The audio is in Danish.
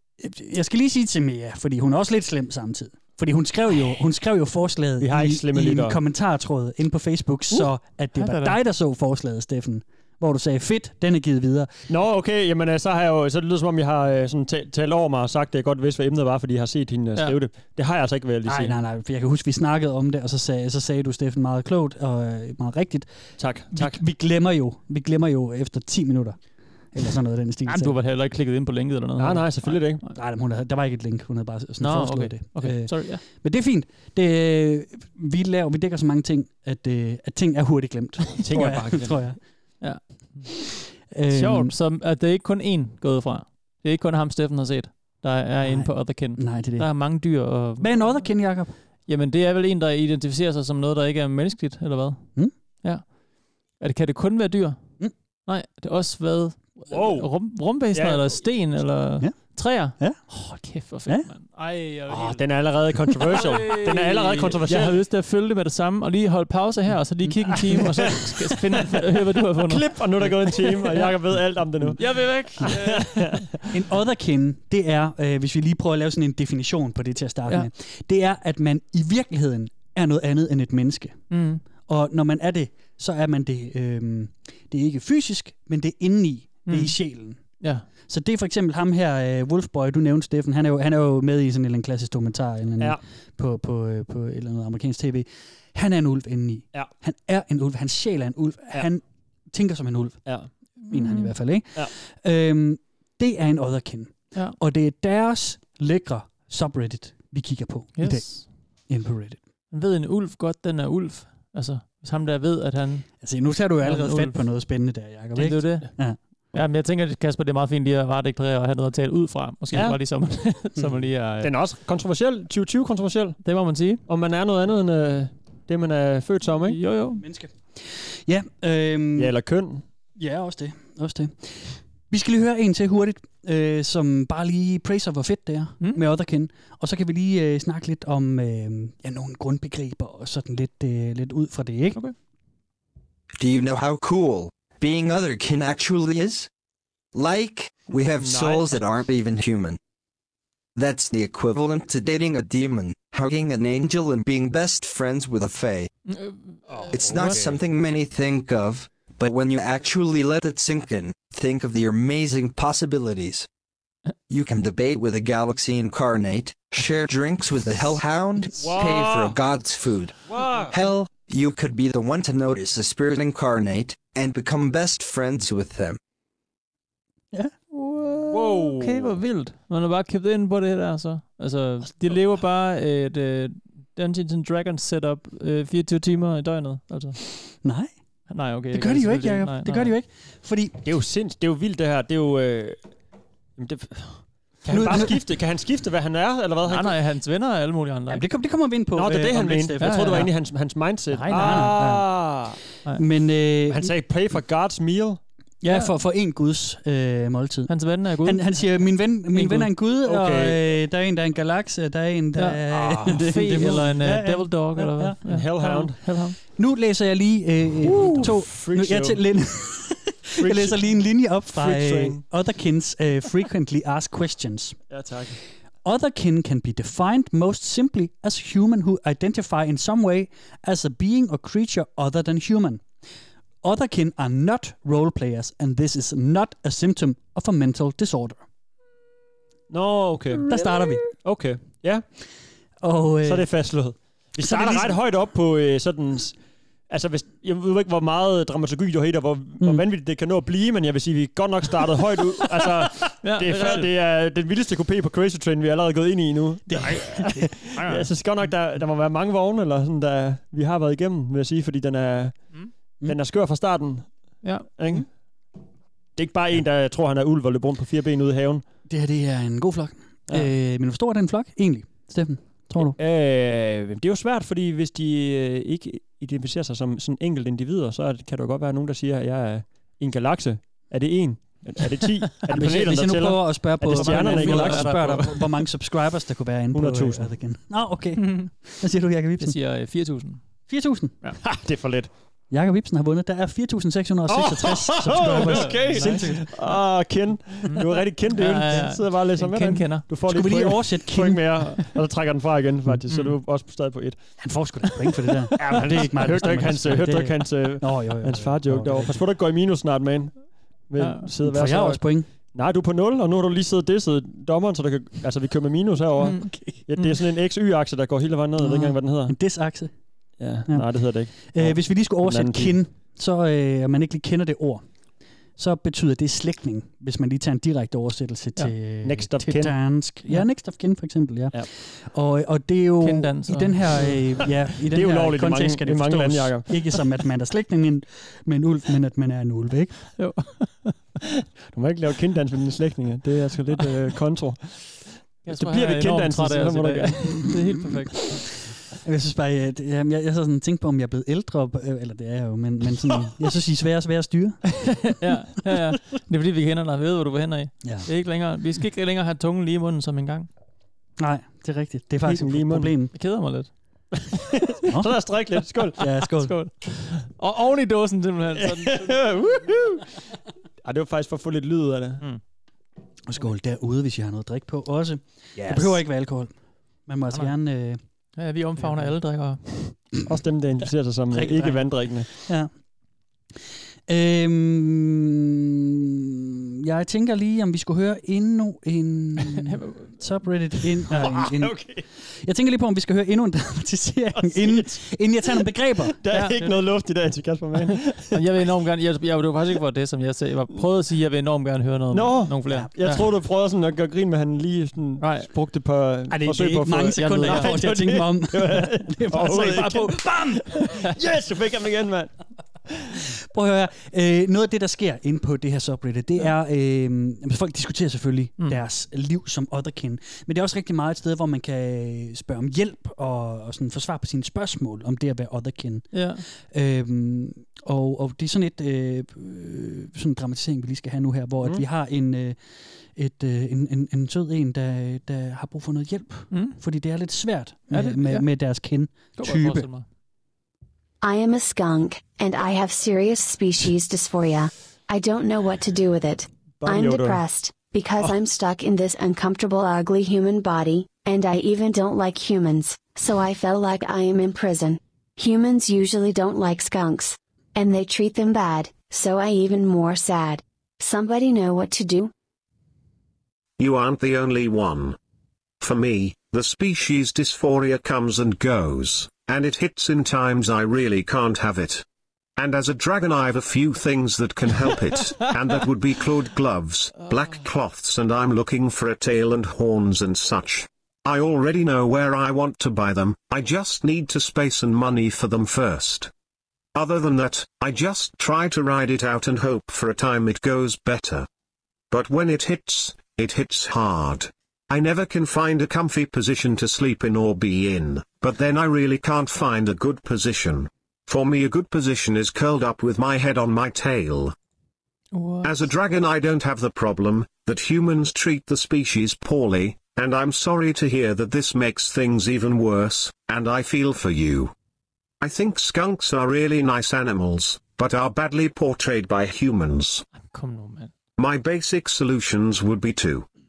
Jeg skal lige sige til Mia, fordi hun er også lidt slem samtidig. Fordi hun skrev jo, hun skrev jo forslaget Vi har ikke slemme i, i en lyttere. kommentartråd inde på Facebook, uh, så at det hej var da da. dig, der så forslaget, Steffen. Hvor du sagde, fedt, den er givet videre. Nå, okay, jamen øh, så har jeg jo, så det lyder som om, jeg har øh, sådan talt, talt over mig og sagt, at jeg godt vidste, hvad emnet var, fordi jeg har set hende øh, Ja. skrive det. Det har jeg altså ikke, vil jeg lige Nej, sige. nej, nej, for jeg kan huske, vi snakkede om det, og så sagde, så sagde du, Steffen, meget klogt og øh, meget rigtigt. Tak, tak. Vi, vi, glemmer jo, vi glemmer jo efter 10 minutter, eller sådan noget af den stil. Jamen, du har heller ikke klikket ind på linket eller noget. Nej, nej, selvfølgelig ikke. Nej, hun havde, der var ikke et link, hun havde bare sådan Nå, foreslået okay. det. Okay, Øh, sorry. Ja. Men det er fint. Det, øh, vi laver, vi dækker så mange ting, at, øh, at ting er hurtigt glemt. Ting tror er jeg, bare glemt. tror jeg. Ja. Øhm, Sjovt, så at det er ikke kun én gået fra. Det er ikke kun ham, Steffen har set, der er inde på Otherkin. Nej, det er Der det. er mange dyr. Og, Hvad er en otherkin, Jacob? Jamen, det er vel en, der identificerer sig som noget, der ikke er menneskeligt, eller hvad? Mm. Ja. Er det, kan det kun være dyr? Mm. Nej, det er også hvad? Wow. Rum, rumvæsener, Ja. ja. eller sten, eller Ja. træer? Ja. Åh, oh, kæft, hvor fedt, ja. mand. Ej, jeg er Åh, oh, helt- den er allerede controversial. den er allerede kontroversiel. Jeg har lyst til at følge det med det samme, og lige holde pause her, og så lige kigge en time, og så skal jeg finde, høre, hvad du har fundet. Klip, og nu er der gået en time, og Jacob ved alt om det nu. Jeg vil væk. En otherkin, det er, øh, hvis vi lige prøver at lave sådan en definition på det til at starte Ja. ja. med, det er, at man i virkeligheden er noget andet end et menneske. mm. Og når man er det, så er man det, øh, det er ikke fysisk, men det er indeni, mm. det er Mm. i sjælen. Ja. Så det er for eksempel ham her, øh, Wolfboy, du nævnte, Steffen, han er jo, han er jo med i sådan en eller anden klassisk dokumentar en eller anden, Ja. ja. på, på, øh, på et eller andet amerikansk tv. Han er en ulv indeni. Ja. Han er en ulv, hans sjæl er en ulv, Ja. ja. han tænker som en ulv, Ja. mener han i hvert fald, ikke? Ja. Øhm, det er en otherkin, Ja. og det er deres lækre subreddit, vi kigger på yes. i dag Yes. inde på Reddit. Han ved en ulv godt, den er ulv. Altså, hvis ham der ved, at han... Altså, nu tager du jo Han er allerede en fat ulv. på noget spændende der, Jacob, Det er jo ikke? det. Ja. Ja, men jeg tænker, Kasper, det er meget fint lige at varedeklarere og have noget at tale ud fra. Måske Ja. ja. bare lige som, som Mm. man lige er... Ah, Den er også kontroversiel. 2020 kontroversiel. Det må man sige. Om man er noget andet end øh, det, man er født som, ikke? Jo, jo. Menneske. Ja, øhm, Ja, eller køn. Ja, også det. Også det. Vi skal lige høre en til hurtigt, øh, som bare lige praiser, hvor fedt det er Mm. mm. med Otherkin. Og så kan vi lige øh, snakke lidt om øh, ja, nogle grundbegreber og sådan lidt, øh, lidt ud fra det, ikke? Okay. Do you know how cool being other kin actually is? Like, we have Nice. souls that aren't even human. That's the equivalent to dating a demon, hugging an angel, and being best friends with a fae. It's not something many think of, but when you actually let it sink in, think of the amazing possibilities. You can debate with a galaxy incarnate, share drinks with a hellhound, pay for a god's food. Hell, you could be the one to notice a spirit incarnate and become best friends with them. Wow. Okay, hvor vildt. Man har bare købt ind på det der, så. Altså, de lever bare et uh, Dungeons and Dragons setup uh, 24 timer i døgnet. Altså. Nej, Nej, okay. det gør de jo ikke, selvfølgelig Jacob. Nej, det nej. gør de jo ikke. Fordi Det er jo sindssygt. Det er jo vildt, det her. Det er jo... Øh... Jamen, det... Kan han Nu- bare nu- skifte? Kan han skifte, hvad han er, eller hvad? Nej, Han... nej, hans venner og alle mulige andre. ja, det, kom, det kommer vi ind på. Nå, det er øh, det, om han lidt, mente. Steffen. Jeg troede, det var Ja, ja, egentlig hans, hans mindset. Nej, nej, nej, Ah. Men øh, Han sagde, pray for God's meal. ja, for, for en guds øh, måltid. Hans venner er gode. Han, han siger, min ven, min En ven gud. er en gud, okay. og Okay. øh, der er en, der er en galakse, og der er en, der Ja. er... Ah, en fe dæmon. eller en uh, Ja, ja. devil dog, Ja, eller hvad? ja. Ja. En hellhound. Hellhound. Nu læser jeg lige øh, uh, to... Nu, Freak jeg, show. til, jeg læser lige en linje op fra Freak øh, train. Otherkins øh, Frequently Asked Questions. Ja, tak. Otherkin can be defined most simply as human who identify in some way as a being or creature other than human. Otherkin are not role players, and this is not a symptom of a mental disorder. Nå, okay. Der starter vi. Okay. Ja, Mm. Og, øh, så er det fastslået. Vi det starter ligesom- ret højt op på øh, sådan... Altså, hvis, jeg ved ikke, hvor meget dramaturgi du hater, hvor, mm. hvor vanvittigt det kan nå at blive, men jeg vil sige, at vi godt nok startede højt ud. Altså, ja, det, er, det er det, det er den vildeste kopé på Crazy Train, vi er allerede gået ind i nu. Det, nej. jeg synes godt nok, der, der må være mange vogne, eller sådan, der vi har været igennem, vil jeg sige, fordi den er, mm. den er skør fra starten. Ja. Ikke? Mm. Det er ikke bare en, der tror, han er ulv og løber rundt på fire ben ude i haven. Det her, det er en god flok. Ja. Ja. Øh, men hvor stor er den flok egentlig, Steffen? Tror du? Øh, det er jo svært, fordi hvis de øh, ikke identificerer sig som sådan enkelt individer, så er det- kan der jo godt være nogen, der siger, at jeg er en galakse. Er det en? Er er det 10? Er det Jamen, hvis, jeg, planeterne, hvis jeg der nu tæller? prøver at spørge på, det stjernerne i hvor, galaksen? spørger dig, hvor- hvor mange subscribers der kunne være inde på 100.000. øh, Vatican. Nå, okay. Hvad siger du, Jakob Jeg Ibsen? siger øh, 4.000. 4.000. Ha, det er for let. Jakob Ibsen har vundet. Der er 4.666 Oh, subscribers. okay. Sindssygt. Åh, Ah, Ken. Du er rigtig kendt, det. Ja, Ja, ja, ja. ja. Sidder bare og læser med Ken dig. kender. Du får Skulle vi lige lige point, oversætte Kim? point mere, og så trækker den fra igen, faktisk. Mm. Så Mm. du er også stadig på et. Han får sgu da point for det der. Ja, men det er ikke mig, der Hørte du bestemmer ikke hans, det. hørte du Det- ikke hans, øh, Nå, jo, jo, jo. hans far-joke Nå, derovre? Pas på, du ikke går i minus snart, man. Med Ja. ja. sidde og være Får jeg så- også point? Nej, du er på 0, og nu har du lige siddet og disset dommeren, så der kan, altså, vi kører med minus herover. Mm. Okay. Ja, det er sådan en XY-akse, der går hele vejen ned. Jeg ved ikke engang, hvad den hedder. En disakse. Ja. Nej, det hedder det ikke. Øh, hvis vi lige skulle oversætte Den anden kin, så øh, og man ikke lige kender det ord, så betyder det slægtning, hvis man lige tager en direkte oversættelse Ja. ja. til, Next of til kin. dansk. Ja, next of kin for eksempel, ja. Ja. ja. Og, og det er jo Kinddanser. i den her, øh, ja, i den er her ulovligt i mange- kontekst skal i det mange forstås lande, Jacob. ikke som, at man er slægtning med en- med en ulv, men at man er en ulv, ikke? Du må ikke lave kinddans med dine slægtninge. Det er sgu lidt øh, kontro. Jeg Det bliver ved kenddansen, så så må du gerne. Det er helt perfekt. Jeg synes bare, jeg, jeg, jeg, jeg så sådan tænkt på, om jeg er blevet ældre, øh, eller det er jeg jo, men, men sådan, jeg synes, I er svære og svære at styre. ja, ja, ja. Det er fordi, vi kender dig. Vi ved, hvor du vil hen i. Ja. Det er ikke længere. Vi skal ikke længere have tungen lige i munden som engang. Nej, det er rigtigt. Det er faktisk Helt et lige i munden. problem. Jeg keder mig lidt. Så lad os drikke lidt. Skål. Ja, skål. Skål. Og oven i dåsen, simpelthen. Sådan. Ej, det var faktisk for at få lidt lyd ud af det. Og skål derude, hvis I har noget at drikke på også. Yes. Det behøver ikke være alkohol. Man må altså Nej, gerne... Øh, Ja, vi omfavner alle drikkere. Også dem, der interesserer sig som øh, Drik, ikke drik. vanddrikkende. ja. Øhm, jeg tænker lige, om vi skulle høre endnu en subreddit. Ind, nej, en, en, Ah, Okay, jeg tænker lige på, om vi skal høre endnu en dramatisering, inden, inden jeg tager nogle begreber. der er Ja. ikke noget luft i dag til Kasper Mann. Men jeg vil enormt gerne... Jeg, jeg, det var faktisk ikke for det, som jeg sagde. Jeg var- prøvede at sige, at jeg vil enormt gerne høre noget. Nå. nogle flere. Jeg tror, du prøver sådan at gøre grin med, at han lige sådan Nej. brugte et par Ej, det, det er forsøg på ikke at få... mange jeg ved sekunder, jeg ikke. får til at Det tænke mig om. det er bare- overhovedet så er I bare Mm. ikke. Yes, du fik ham igen, mand. Prøv at høre, her. øh, noget af det, der sker inde på det her subreddit, det er, øh, jamen, folk diskuterer selvfølgelig Mm. mm. deres liv som otherkin, men det er også rigtig meget et sted, hvor man kan øh, spørge om hjælp og, og sådan få svar på sine spørgsmål om det at være otherkin. Ja. Øhm, og, og det er sådan et øh, øh, sådan en dramatisering, vi lige skal have nu her, hvor mm. Mm. at vi har en, øh, et, øh, en, en, en sød en, der, der har brug for noget hjælp, Mm. fordi det er lidt svært Ja, med, det- med, ja. med deres kin. Det kunne jeg Type. forestille mig. I am a skunk, and I have serious species dysphoria. I don't know what to do with it. I'm Yoda. depressed, because I'm stuck in this uncomfortable, ugly human body, and I even don't like humans, so I feel like I am in prison. Humans usually don't like skunks. And they treat them bad, so I even more sad. Somebody know what to do? You aren't the only one. For me, the species dysphoria comes and goes, and it hits in times I really can't have it. And as a dragon, I've a few things that can help it, and that would be clawed gloves, black cloths, and I'm looking for a tail and horns and such. I already know where I want to buy them, I just need to space and money for them first. Other than that, I just try to ride it out and hope for a time it goes better. But when it hits, it hits hard. I never can find a comfy position to sleep in or be in, but then I really can't find a good position. For me, a good position is curled up with my head on my tail. As a dragon, I don't have the problem that humans treat the species poorly, and I'm sorry to hear that this makes things even worse, and I feel for you. I think skunks are really nice animals, but are badly portrayed by humans. Kom nu, mand. My basic solutions would be to